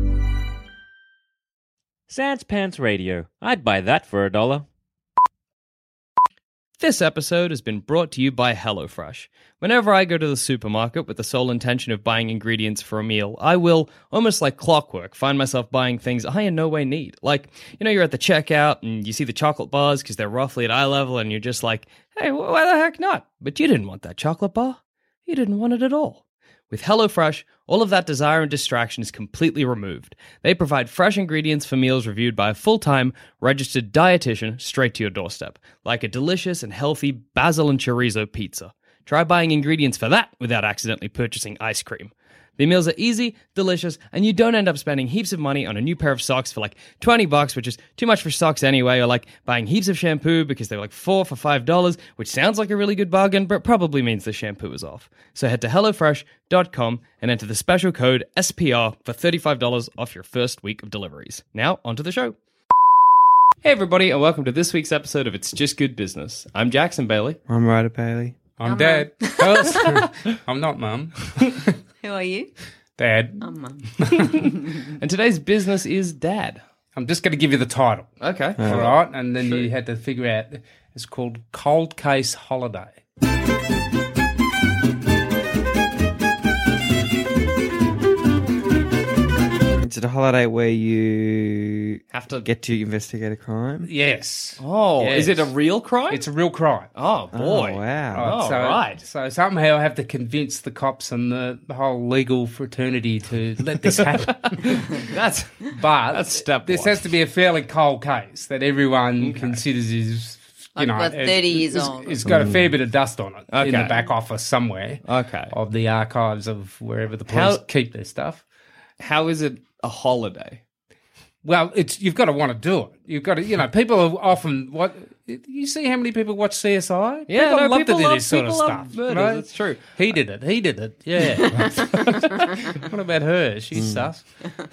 Sans Pants Radio. I'd buy that for a dollar. This episode has been brought to you by HelloFresh. Whenever I go to the supermarket with the sole intention of buying ingredients for a meal, I will, almost like clockwork, find myself buying things I in no way need. Like, you know, you're at the checkout and you see the chocolate bars because they're roughly at eye level, and you're just like, hey, wh- why the heck not? But you didn't want that chocolate bar. You didn't want it at all. With HelloFresh, all of that desire and distraction is completely removed. They provide fresh ingredients for meals reviewed by a full time, registered dietitian straight to your doorstep, like a delicious and healthy basil and chorizo pizza. Try buying ingredients for that without accidentally purchasing ice cream. The meals are easy, delicious, and you don't end up spending heaps of money on a new pair of socks for like 20 bucks, which is too much for socks anyway, or like buying heaps of shampoo because they're like 4 for $5, which sounds like a really good bargain, but probably means the shampoo is off. So head to hellofresh.com and enter the special code SPR for $35 off your first week of deliveries. Now, onto the show. Hey everybody, and welcome to this week's episode of It's Just Good Business. I'm Jackson Bailey. I'm Ryder Bailey. I'm dead. Oh, I'm not, mum. Who are you? Dad. Um, I'm mum. And today's business is dad. I'm just going to give you the title, Okay. all right? And then you had to figure out. It's called Cold Case Holiday. Is it a holiday where you Have to get to investigate a crime? Yes. Oh, Yes. is it a real crime? It's a real crime. oh boy! Oh, wow. Oh, so, right. So somehow I have to convince the cops and the, the whole legal fraternity to let this happen. That's but That's step this one. has to be a fairly cold case that everyone considers is. You Like, know, what, 30 years it's, old? It's got a fair bit of dust on it in Mm. Okay. the back office somewhere. Okay. Of the archives of wherever the How- police keep their stuff. how is it a holiday? Well, it's you've got to want to do it. You've got to, you know, people are often what you see how many people watch CSI. Yeah, people no, love people to do love- this sort of people love stuff. murders, it's true. He did it. He did it. Yeah. what about her? She's sus.